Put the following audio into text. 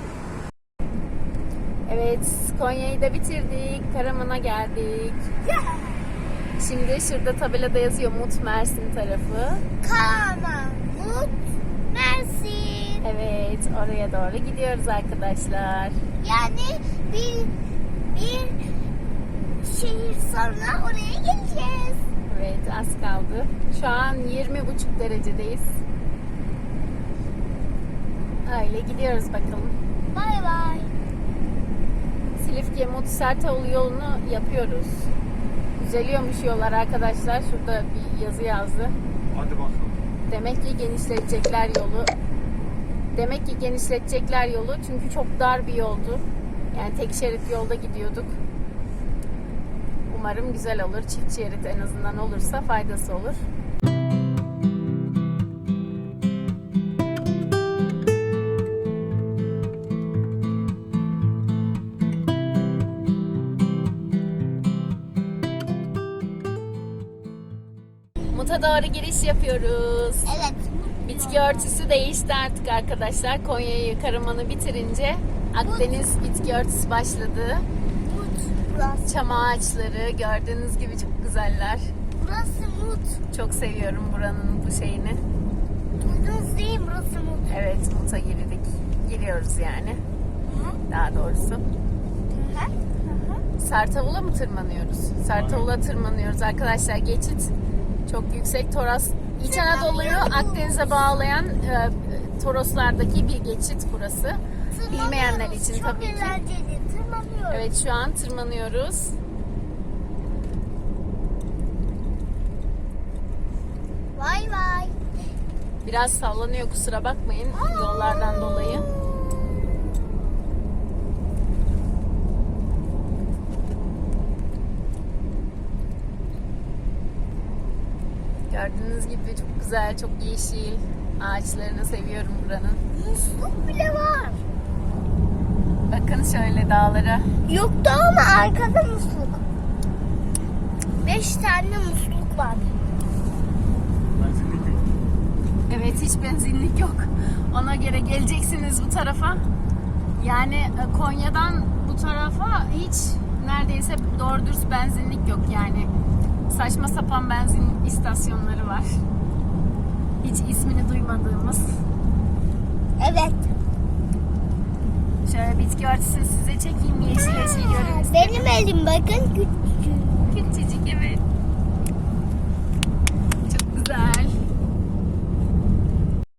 Evet, Konya'yı da bitirdik. Karaman'a geldik. Şimdi şurada tabelada yazıyor Mut Mersin tarafı. Kama. Mut. Mersin. Evet, oraya doğru gidiyoruz arkadaşlar. Yani bir bir şehir sonra oraya geleceğiz. Evet, az kaldı. Şu an 20,5 derecedeyiz. Öyle gidiyoruz bakalım. Bay bay. Silifke Mut Sertoğlu yolunu yapıyoruz. Düzeliyormuş yollar arkadaşlar. Şurada bir yazı yazdı. Hadi bakalım. Demek ki genişletecekler yolu. Demek ki genişletecekler yolu çünkü çok dar bir yoldu. Yani tek şerit yolda gidiyorduk. Umarım güzel olur. Çift şerit en azından olursa faydası olur. Doğru giriş yapıyoruz. Evet. Bitki örtüsü değişti artık arkadaşlar. Konya'yı Karaman'ı bitirince Akdeniz bitki örtüsü başladı. Mut. Burası. Çam ağaçları gördüğünüz gibi çok güzeller. Burası Mut. Çok seviyorum buranın bu şeyini. Duydunuz değil mi? Burası Mut. Evet Mut'a girdik. Giriyoruz yani. Daha doğrusu. Hı hı. Hı hı. Sartavul'a mı tırmanıyoruz? Sartavul'a tırmanıyoruz arkadaşlar. Geçit çok yüksek. Toros İç Anadolu'yu Akdeniz'e bağlayan e, Toroslardaki bir geçit burası. Bilmeyenler için tabii ki. Evet şu an tırmanıyoruz. Vay vay. Biraz sallanıyor kusura bakmayın yollardan dolayı. Gördüğünüz gibi çok güzel, çok yeşil. Ağaçlarını seviyorum buranın. Musluk bile var. Bakın şöyle dağlara. Yoktu ama arkada musluk. Beş tane musluk var. Benzinlik yok. Evet hiç benzinlik yok. Ona göre geleceksiniz bu tarafa. Yani e, Konya'dan bu tarafa hiç neredeyse doğru dürüst benzinlik yok yani. Saçma sapan benzin istasyonları var. Hiç ismini duymadığımız. Evet. Şöyle bitki örtüsünü size çekeyim yeşil yeşil görün. Benim elim bakın küçük. Küçücük evet. Çok güzel.